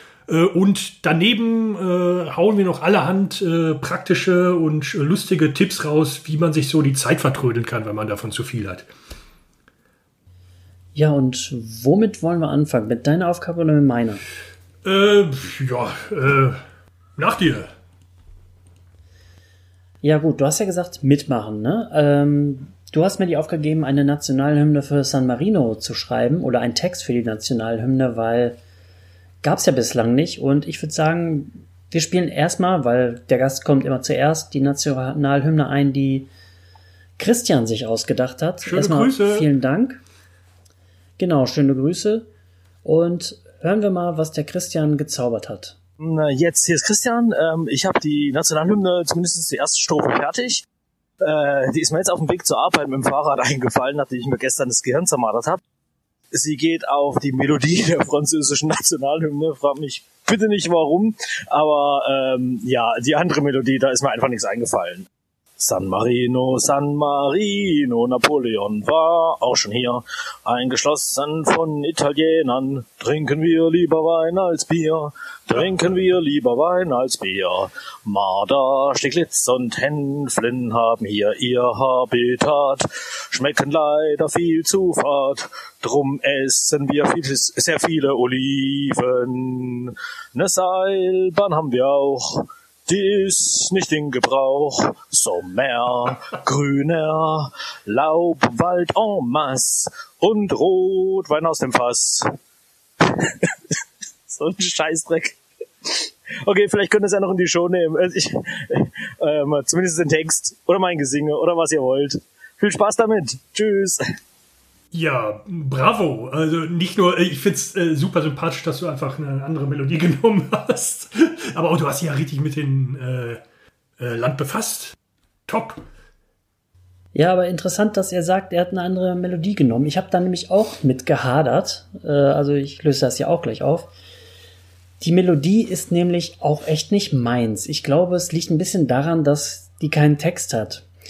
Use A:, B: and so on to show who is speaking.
A: Äh, und daneben äh, hauen wir noch allerhand äh, praktische und lustige Tipps raus, wie man sich so die Zeit vertrödeln kann, wenn man davon zu viel hat.
B: Ja, und womit wollen wir anfangen? Mit deiner Aufgabe oder mit meiner?
A: Äh, ja, äh, nach dir.
B: Ja, gut, du hast ja gesagt, mitmachen, ne? Ähm, du hast mir die Aufgabe gegeben, eine Nationalhymne für San Marino zu schreiben oder einen Text für die Nationalhymne, weil Gab es ja bislang nicht. Und ich würde sagen, wir spielen erstmal, weil der Gast kommt immer zuerst, die Nationalhymne ein, die Christian sich ausgedacht hat.
A: Schöne erstmal Grüße.
B: Vielen Dank. Genau, schöne Grüße. Und hören wir mal, was der Christian gezaubert hat.
C: Jetzt, hier ist Christian. Ähm, ich habe die Nationalhymne, zumindest die erste Strophe fertig. Äh, die ist mir jetzt auf dem Weg zur Arbeit mit dem Fahrrad eingefallen, nachdem ich mir gestern das Gehirn zermartert habe. Sie geht auf die Melodie der französischen Nationalhymne. Frag mich bitte nicht warum, aber ähm, ja, die andere Melodie, da ist mir einfach nichts eingefallen. San Marino, San Marino, Napoleon war auch schon hier, eingeschlossen von Italienern. Trinken wir lieber Wein als Bier, trinken wir lieber Wein als Bier. Marder, Steglitz und Hänflin haben hier ihr Habitat, schmecken leider viel zu fad, drum essen wir viel, sehr viele Oliven. Ne Seilbahn haben wir auch, die ist nicht in Gebrauch. Sommer, grüner Laubwald en masse und Rotwein aus dem Fass. so ein Scheißdreck. Okay, vielleicht könnt ihr es ja noch in die Show nehmen. Also ich, äh, zumindest den Text oder mein Gesinge oder was ihr wollt. Viel Spaß damit. Tschüss.
A: Ja, bravo. Also nicht nur, ich find's äh, super sympathisch, dass du einfach eine andere Melodie genommen hast, aber auch du hast dich ja richtig mit dem äh, äh, Land befasst. Top.
B: Ja, aber interessant, dass er sagt, er hat eine andere Melodie genommen. Ich habe da nämlich auch mit gehadert. Äh, also ich löse das ja auch gleich auf. Die Melodie ist nämlich auch echt nicht meins. Ich glaube, es liegt ein bisschen daran, dass die keinen Text hat.